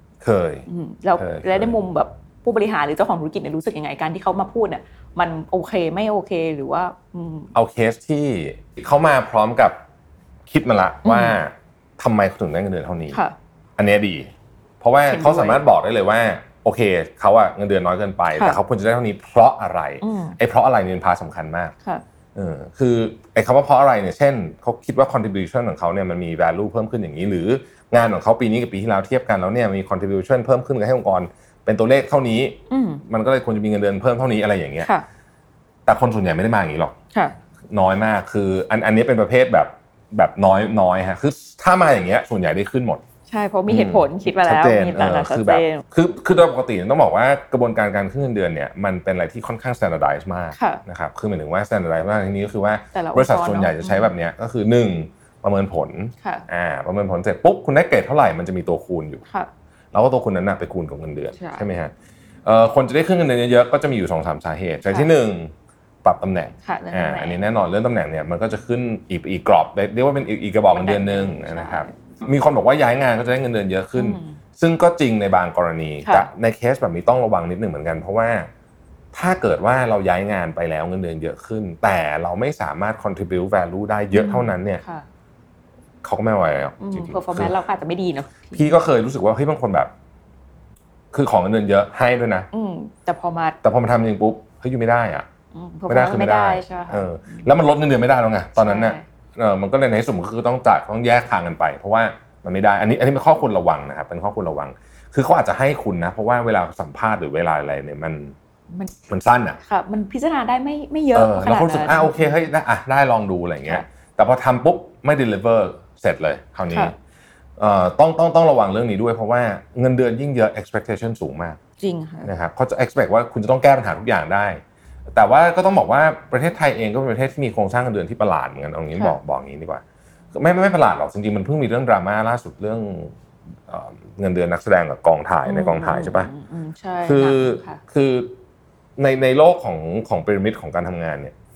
เคย อืมแล้ว เคยเคย แล้วในมุมแบบผู้บริหารหรือเจ้าของธุรกิจเนี่ยรู้สึกยังไงการที่เขามาพูดเนี่ยมันโอเคไม่โอเคหรือว่าอืม เอาเคสที่เขามาพร้อมกับคิดมาละ อืม ว่าทำไมเขาถึงได้เงินเดือนเท่านี้ ค่ะ อันเนี้ยดี เพราะว่า เห็นด้วย เขาสามารถบอกได้เลยว่า โอเคเขาอะเงินเดือนน้อยเกินไป ค่ะ แต่เขาควรจะได้เท่านี้เพราะอะไร อืม ไอ้เพราะอะไรเนี่ยเป็นพาร์ทสำคัญมาก ค่ะ เออคือไอ้คำว่าเพราะอะไรเนี่ยเช่นเขาคิดว่า contribution ของเขาเนี่ยมันมี value เพิ่มขึ้นอย่างนี้ หรืองานของเขาปีนี้กับปีที่แล้วเทียบกันแล้วเนี่ยมี contribution เพิ่มขึ้นให้องค์กร เป็นตัวเลขเท่านี้ อืม มันก็เลยควรจะมีเงินเดือนเพิ่มเท่านี้อะไรอย่างเงี้ย ค่ะ แต่คนส่วนใหญ่ไม่ได้มาอย่างนี้หรอก ค่ะ น้อยมากคืออันอันนี้เป็นประเภทแบบแบบน้อยน้อยฮะคือถ้ามาอย่างเงี้ยส่วนใหญ่ได้ขึ้นหมด ใช่เพราะมีเหตุผลคิดมา ชัด แล้ว เจน มี เอ ตามห อ ลักชัด คือ เจ แบบ น คือคือโดยปกติต้องบอกว่ากระบวนการการขึ้นเงินเดือนเนี่ยมันเป็นอะไรที่ค่อนข้าง standardize มาก ค่ะ นะครับคือหมายถึงว่า standardize มากในที่นี้ก็คือว่า แต่ละองค์ บริษัท กร ส่วนใหญ่ เนอะ จะใช้แบบเนี้ยก็คือ 1 ประเมินผล ค่ะ อ่าประเมินผลเสร็จปุ๊บคุณได้เกรดเท่าไหร่มันจะมีตัวคูณอยู่ ค่ะ แล้วก็ตัวคูณนั้นน่ะไปคูณกับเงินเดือน ใช่ ใช่ไหมฮะเอ่อคนจะได้ขึ้นเงินเดือนเยอะๆก็จะมีอยู่2องสามสาเหตุสาเหตุที่หนึ่งปรับตำแหน่ง ค่ะเรื่อง อ่า ตำแหน่ง อันนี้แน่นอนเรื่องตำแหน่งเนี่ยมันก็จะขึ้นอีกอีกกรอบเรียกว่าเป็นอีกอีกกระบอกเงินเดือนหนึ่ง ใช่ นะครับมีคนบอกว่าย้ายงานก็จะได้เงินเดือนเยอะขึ้น อืม ซึ่งก็จริงในบางกรณี ค่ะ แต่ในเคสแบบนี้ต้องระวังนิดหนึ่งเหมือนกัน เพราะว่าถ้าเกิดว่าเราย้ายงานไปแล้วเงินเดือนเยอะขึ้น แต่เราไม่สามารถ contribute value ได้เยอะเท่านั้นเนี่ย ค่ะ เขาก็ไม่ไหวหรอก อืม จริงๆ performance เราก็อาจจะไม่ดีเนาะ พี่ก็เคยรู้สึกว่าเฮ้ยบางคนแบบ คือของเงินเดือนเยอะให้ด้วยนะ อืมแต่พอมา แต่พอมาทำจริงปุ๊บเฮ้ยอยู่ไม่ได้อะ อืม ไม่ได้คือไม่ได้ ใช่ไหมคะ เออแล้วมันลดเงินเดือนไม่ได้แล้วไงตอนนั้นเนี่ย เออมันก็เลยในที่สุดมันก็คือต้องจ่ายต้องแยกทางกันไป เพราะว่ามันไม่ได้ อันนี้อันนี้เป็นข้อควรระวังนะครับเป็นข้อควรระวัง คือเขาอาจจะให้คุณนะ เพราะว่าเวลาสัมภาษณ์หรือเวลาอะไรเนี่ยมัน มัน มันสั้นอ่ะ ค่ะ มันพิจารณาได้ไม่ไม่เย เอ อะ อ ข แล้ว นาด เขารู้สึก นั้น อ่ะโอเคเฮ้ยได้อ่ะได้ลองดูอะไรอย่างเงี้ย ค่ะ แต่พอทำปุ๊บไม่ deliver เสร็จเลยคราวนี้ ค่ะ เอ่อต้องต้องต้องระวังเรื่องนี้ด้วย เพราะว่าเงินเดือนยิ่งเยอะ expectation สูงมาก จริงค่ะ นะครับเขาจะ expect ว่าคุณจะต้องแก้ปัญหาทุกอย่างได้ แต่ว่าก็ต้องบอกว่าประเทศไทยเองก็เป็นประเทศที่มีโครงสร้างเงินเดือนที่ประหลาดเหมือนกันเอางี้ ค่ะ บอกบอกงี้ดีกว่าไม่ไม่ไม่ประหลาดหรอกจริงๆมันเพิ่งมีเรื่องดราม่าล่าสุดเรื่องเอ่อเงินเดือนนักแสดงกับกองถ่ายในกองถ่ายใช่ปะ อืมอืมใช่ คือ ค่ะ คือในในโลกของของพีระมิดของการทำงานเนี่ย